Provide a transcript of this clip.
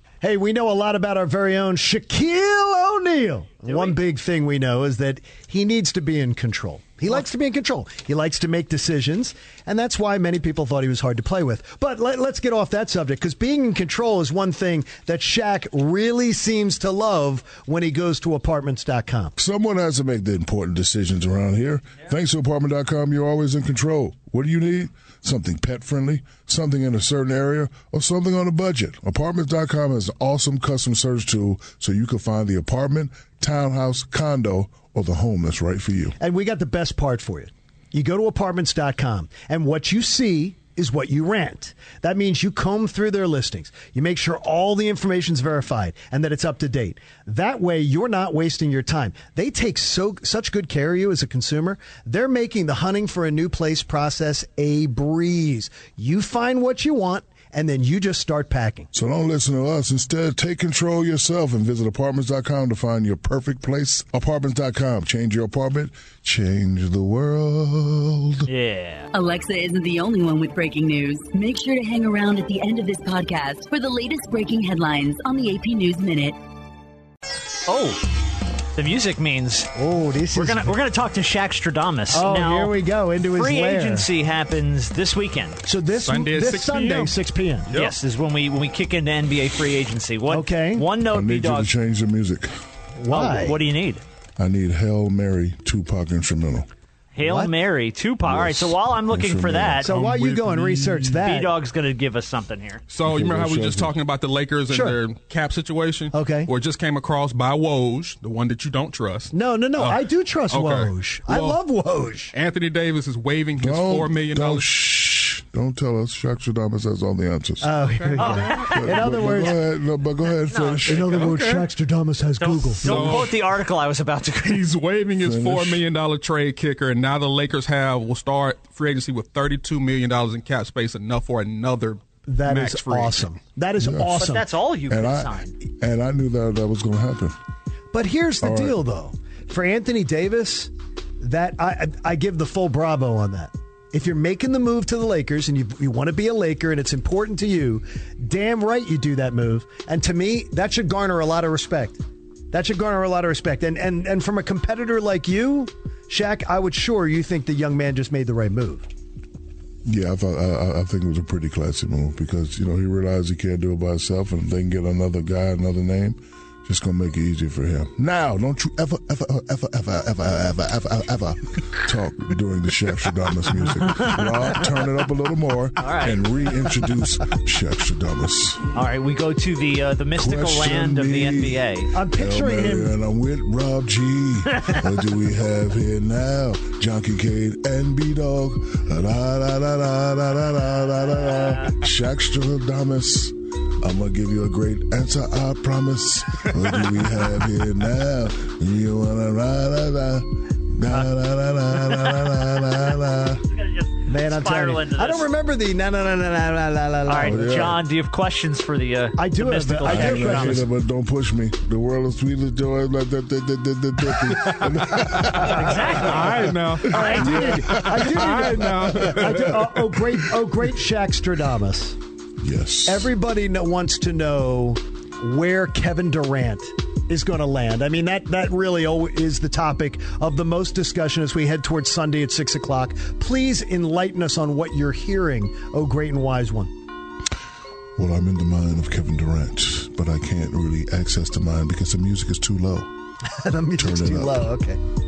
Hey, we know a lot about our very own Shaquille O'Neal. One big thing we know is that he needs to be in control. He likes to be in control. He likes to make decisions, and that's why many people thought he was hard to play with. But let, us get off that subject because being in control is one thing that Shaq really seems to love when he goes to apartments.com. Someone has to make the important decisions around here. Thanks to apartment.com, you're always in control. What do you need? Something pet friendly, something in a certain area, or something on a budget. Apartments.com has an awesome custom search tool so you can find the apartment, townhouse, condo, or the home that's right for you. And we got the best part for you. You go to apartments.com, and what you see is what you rent. That means you comb through their listings. You make sure all the information's verified and that it's up to date. That way, you're not wasting your time. They take so such good care of you as a consumer. They're making the hunting for a new place process a breeze. You find what you want, and then you just start packing. So don't listen to us. Instead, take control yourself and visit apartments.com to find your perfect place. Apartments.com. Change your apartment, change the world. Yeah. Alexa isn't the only one with breaking news. Make sure to hang around at the end of this podcast for the latest breaking headlines on the AP News Minute. Oh, the music means Oh, this we're is. gonna we're gonna talk to Shaq Stradamus. oh, now, here we go into his Free lair. agency happens this weekend. So this Sunday at this 6 Sunday, p.m. 6 p.m. Yes, this is when we when we kick into NBA free agency. What? Okay. One I note, B need you to dog. change the music. Why? What do you need? I need Hail Mary Tupac instrumental. Hail What? Mary, Tupac. All right. Yes. So while I'm looking for that, So while you with go and me. research B that, dog's gonna give us something here. So you remember how we were just talking about the Lakers and Sure. their cap situation? Okay. Or just came across by Woj, the one that you don't trust. no, no, no. Oh, I do trust okay. Woj. I Well, love Woj. Anthony Davis is waiving his Don't- four million Don't dollars. shh. Don't tell us. Shaq Shadamas has all the answers. Oh, here we go. But- in but- other but words- go ahead, no, but go ahead, finish. In other words, Shaqstradamus has Don't, Google. don't quote the article I was about to. He's waiving his Finish. four million dollar trade kicker, and now the Lakers have will start free agency with thirty two million dollars in cap space, enough for another. That max is free agent. awesome. That is awesome. But that's all you and can I sign. and I knew that that was going to happen. But here's the All right. deal, though. For Anthony Davis, that I I I give the full bravo on that. If you're making the move to the Lakers and you, you want to be a Laker and it's important to you, damn right you do that move. And to me, that should garner a lot of respect. That should garner a lot of respect. And and and from a competitor like you, Shaq, I would sure you think the young man just made the right move. Yeah, I, thought, I, I- I think it was a pretty classy move because you know he realized he can't do it by himself, and if they can get another guy, another name, just gonna make it easier for him. Now, don't you ever, ever, ever, ever, ever, ever, ever, ever, ever talk during the Chef Shadamas music. Rob, turn it up a little more right. and reintroduce Chef Shadamas. All right, we go to the uh, the mystical Question land of the me. NBA. Hail Mary, And I'm with Rob G. what do we have here now? John Kincaid and B Dog. La la la la la la la la la la. Shaq Stradamus. I'm gonna give you a great answer, I promise. What do we have here now? You wanna la la la la la la la la la la la. Man, I'm telling Spiral you, into I this. don't remember the na na na na na na na na. All right, John, do you have questions for the? Uh, I do the have- mystical I do Shaq have I hate Thomas? it, but don't push me. The world is sweet as joy. Like that, that, that, that, that, that. All right now. All right, I did. I did. All right now. I do, oh, oh, great! Oh, great! Shaq Stradamus. Yes. Everybody kn- wants to know where Kevin Durant is going to land. I mean, that that really al- is the topic of the most discussion as we head towards Sunday at six o'clock. Please enlighten us on what you're hearing. Oh, great and wise one. Well, I'm in the mind of Kevin Durant, but I can't really access the mind because the music is too low. the music's Turn it too up. low. Okay.